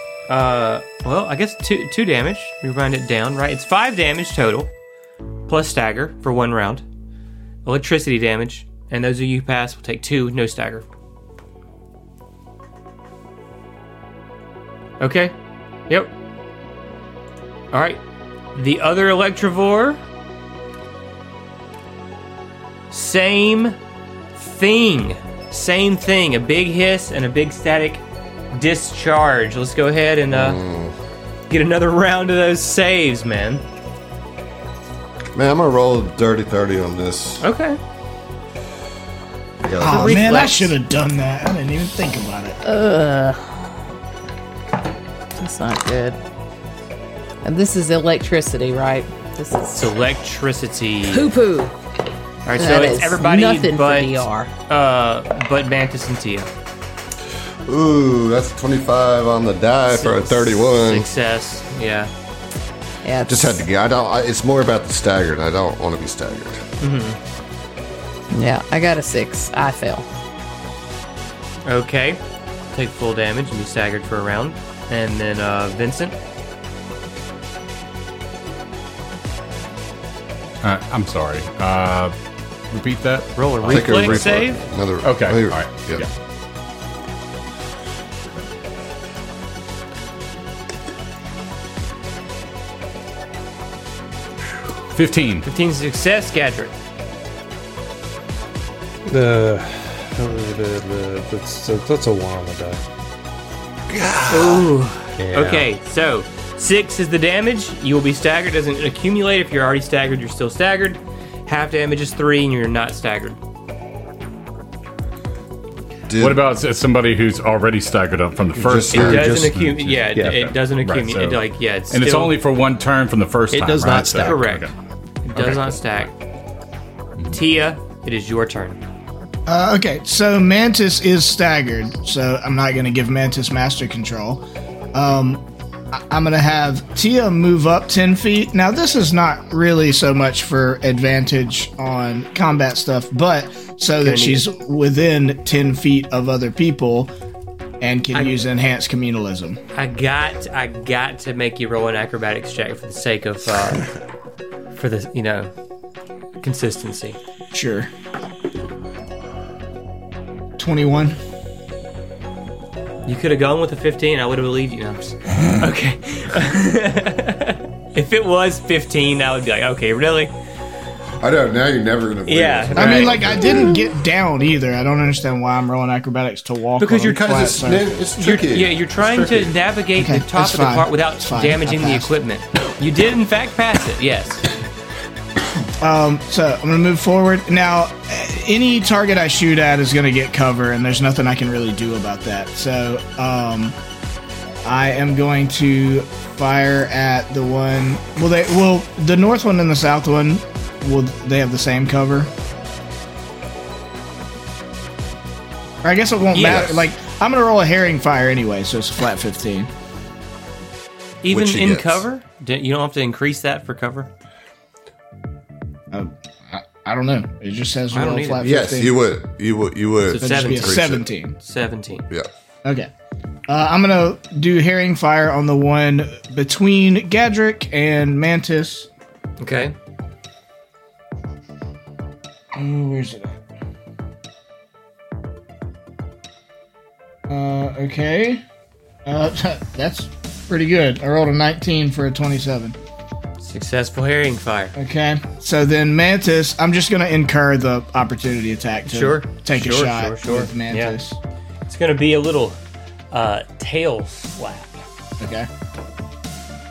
Uh, well, I guess two two damage. We round it down, right? It's five damage total, plus stagger for one round, electricity damage, and those of you who pass will take two, no stagger. Okay. Yep. All right. The other Electivore. Same thing. Same thing. A big hiss and a big static discharge. Let's go ahead and uh, Mm. get another round of those saves, man. Man, I'm gonna roll a dirty 30 on this. Okay. I got Oh man, I reflex. should have done that. I didn't even think about it. That's not good. And this is electricity, right? This It's is electricity. poo poo. All right, so That it's is everybody nothing but for DR. uh, but Mantis and Tia. a- Ooh, that's 25 on the die for a 31. Success. Yeah. Yeah, Just had to get. I don't. I, it's more about the staggered. I don't want to be staggered. Yeah, I got a six. I fail. Okay. Take full damage and be staggered for a round, and then uh, Vincent. Uh, I'm sorry. Uh, repeat that. Roll a Take a reflex reflex. save. Another. Okay, another- all right, Yeah. yeah. Fifteen. 15 success, Gadrick. Uh, that's, that's a one on the die. Ooh. Yeah. Okay, so six is the damage. You will be staggered. Doesn't accumulate if you're already staggered. You're still staggered. Half damage is three, and you're not staggered. Did- What about s- somebody who's already staggered up from the first It It Or turn? doesn't just- accumulate. Yeah, it- yeah. it doesn't Right, accumulate. so- Like yeah, it's and it's still- only for one turn from the first It time. does right? not So- stack. correct. okay. It does not stack. Tia, it is your turn. Uh, okay, so Mantis is staggered, so I'm not going to give Mantis master control. Um, I- I'm going to have Tia move up 10 feet. Now, this is not really so much for advantage on combat stuff, but so that she's within 10 feet of other people and can use enhanced communalism. I got, I got to make you roll an acrobatics check for the sake of, uh, for the you know, consistency. Sure. 21. You could have gone with a 15. I would have believed you. No, I'm just- okay. if it was 15, I would be like, okay, really? I know. Now you're never gonna. believe Yeah. it. I mean, right. like, I didn't get down either. I don't understand why I'm rolling acrobatics to walk. Because on you're Because flat it's, surface. it's You're, tricky. yeah, you're trying to tricky. navigate Okay, the top it's of the fine. part without It's fine. I damaging the passed. equipment. You did, in fact, pass it. Yes. So I'm gonna move forward now. eh, any target I shoot at is going to get cover, and there's nothing I can really do about that. So, um, I am going to fire at the one. Well, they well the north one and the south one. Will they have the same cover? Or I guess it won't Yes. matter. Like I'm gonna roll a herring fire anyway, so it's a flat fifteen. Even she in gets. cover, D- you don't have to increase that for cover. Oh, I, I don't know. It just says don't roll a either. flat Yes, fifteen. you would. You would. You would. So That'd just be a Seventeen. Seventeen. seventeen. yeah. Okay. Uh, I'm gonna do herring fire on the one between Gadrick and Mantis. Okay. Oh, where's it at? Uh, okay. Uh, that's pretty good. I rolled a 19 for a 27. Successful herring fire. Okay. So then Mantis, I'm just gonna incur the opportunity attack to Sure. take a Sure, shot sure, sure. with Mantis. It's gonna be a little uh, tail slap. Okay.